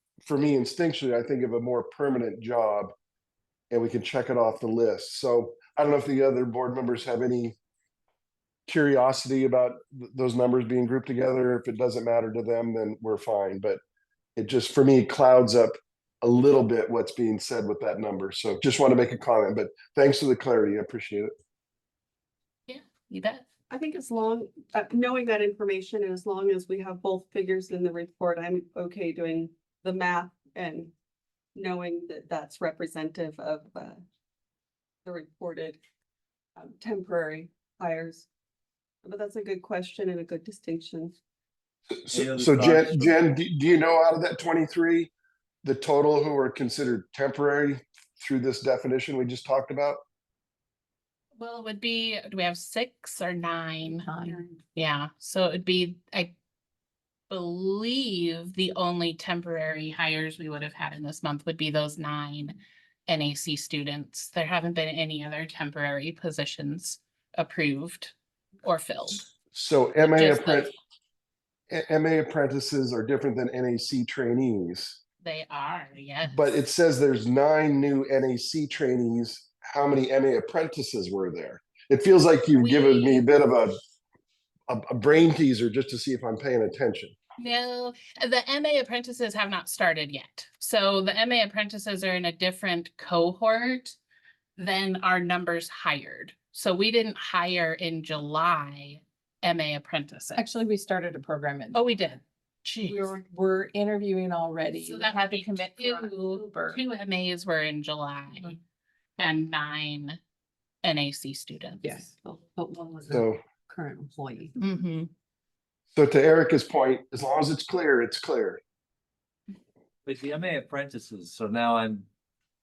for me instinctually, I think of a more permanent job and we can check it off the list. So I don't know if the other board members have any curiosity about th- those numbers being grouped together. If it doesn't matter to them, then we're fine. But it just, for me, clouds up a little bit what's being said with that number. So just want to make a comment, but thanks for the clarity. I appreciate it. You bet. I think as long, uh, knowing that information, and as long as we have both figures in the report, I'm okay doing the math and knowing that that's representative of, uh, the reported um, temporary hires. But that's a good question and a good distinction. Any So, other so Jen, thoughts? Jen, do, do you know out of that twenty-three, the total who are considered temporary through this definition we just talked about? Well, it would be, do we have six or nine? Yeah, so it would be, I believe the only temporary hires we would have had in this month would be those nine NAC students. There haven't been any other temporary positions approved or filled. So MA Just apprent, those- A- MA apprentices are different than NAC trainees. They are, yes. But it says there's nine new NAC trainees. How many MA apprentices were there? It feels like you've given me a bit of a, a, a brain teaser just to see if I'm paying attention. No, the MA apprentices have not started yet. So the MA apprentices are in a different cohort than our numbers hired. So we didn't hire in July MA apprentices. Actually, we started a program and Oh, we did. we Jeez. were, we're interviewing already. So We that had would be commit for two, October. two MAs were in Mm-hmm. July and nine NAC students. Yes. But but one was a So, current employee. Mm-hmm. so to Erica's point, as long as it's clear, it's clear. But the MA apprentices, so now I'm,